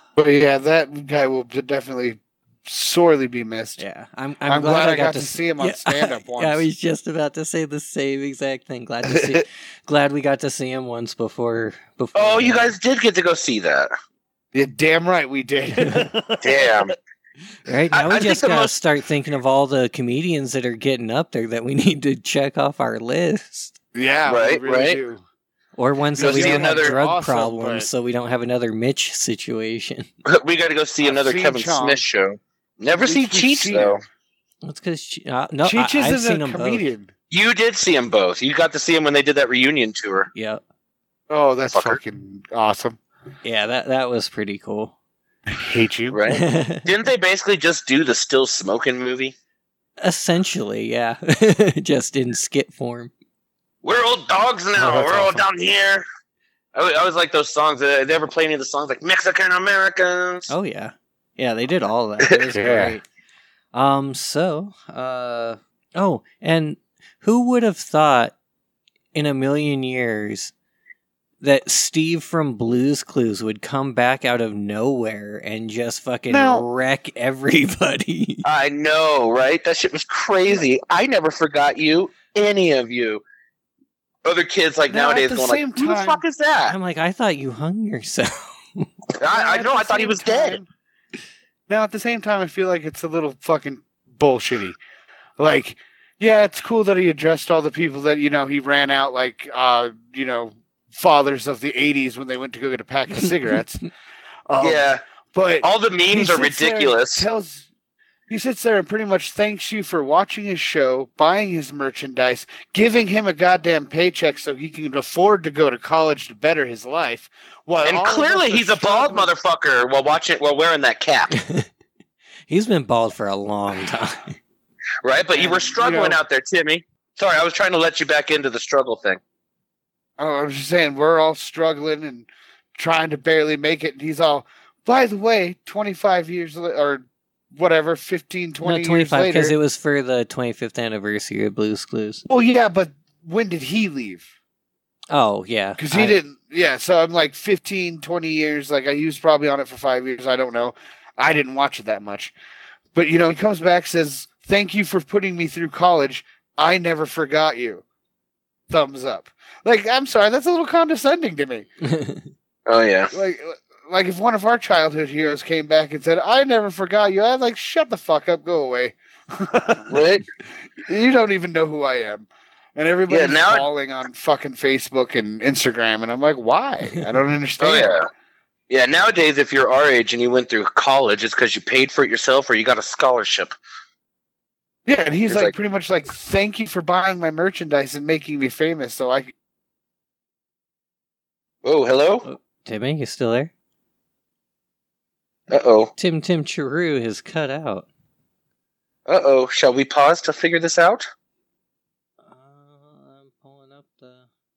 But yeah, that guy will definitely sorely be missed. Yeah, I'm. I'm, I'm, glad, I got, to s- see him on Yeah, stand up once. I was just about to say the same exact thing. Glad to see. glad we got to see him once before. Before. Oh, you uh, guys did get to go see that. yeah, damn right we did. Damn. Right I- now, we I think just the gotta most- start thinking of all the comedians that are getting up there that we need to check off our list, yeah, Right, we really right. do. or ones Go that we see don't have another- drug awesome, problems, but- so we don't have another Mitch situation. we got to go see I've another seen Kevin Chong. Smith show. Never We've- see we've Cheech seen though. him. That's because uh, no, I, Cheech I've isn't seen a them both. comedian. You did see them both. You got to see them when they did that reunion tour. Yeah, Oh, that's Fucker. fucking awesome. yeah, that that was pretty cool. I hate you. Right? Didn't they basically just do the still smoking movie? Essentially, yeah, just in skit form. We're old dogs now. Oh, that's We're all awesome. down here. I always- I always like those songs. Uh, they ever play any of the songs like Mexican Americans? Oh yeah, yeah, they did all that. It was Yeah. great. Um, so, uh, oh, and who would have thought in a million years that Steve from Blues Clues would come back out of nowhere and just fucking Now- wreck everybody? I know, right? That shit was crazy. I never forgot you, any of you. Other kids like Now, at nowadays the going like, same "Who the time- fuck is that?" I'm like, I thought you hung yourself. I, I At know. the I thought he same was dead. time- Now, at the same time, I feel like it's a little fucking bullshitty. Like, yeah, it's cool that he addressed all the people that, you know, he ran out like, uh, you know, fathers of the 80s when they went to go get a pack of cigarettes. Um, yeah, But all the memes He are sits there and ridiculous. tells- he sits there and pretty much thanks you for watching his show, buying his merchandise, giving him a goddamn paycheck so he can afford to go to college to better his life. While And all of us clearly, are he's a bald struggling- motherfucker while watching while wearing that cap, He's been bald for a long time. right? But you were And, you struggling know- out there, Timmy. Sorry, I was trying to let you back into the struggle thing. Oh, I'm just saying, we're all struggling and trying to barely make it. And he's all, by the way, 25 years la- or whatever, 15, 20 Not years 25 because later. it was for the 25th anniversary of Blues Clues. well, yeah, but when did he leave? Oh yeah, because he I- didn't yeah so i'm like 15 20 years like I, he was probably on it for five years i don't know i didn't watch it that much but you know he comes back says thank you for putting me through college i never forgot you thumbs up like i'm sorry that's a little condescending to me Oh yeah, like like if one of our childhood heroes came back and said i never forgot you i'd like shut the fuck up go away right? you don't even know who i am and everybody's now- falling on fucking Facebook and Instagram, and I'm like, why? I don't understand. Oh yeah, yeah. Nowadays, if you're our age and you went through college, it's because you paid for it yourself or you got a scholarship. Yeah, and he's, He's like, like- pretty much like, thank you for buying my merchandise and making me famous. So I, could-" Oh, hello. Timmy, you still there? Uh oh. Tim Tim Chiru has cut out. Uh oh. Shall we pause to figure this out? Uh, I'm pulling up the.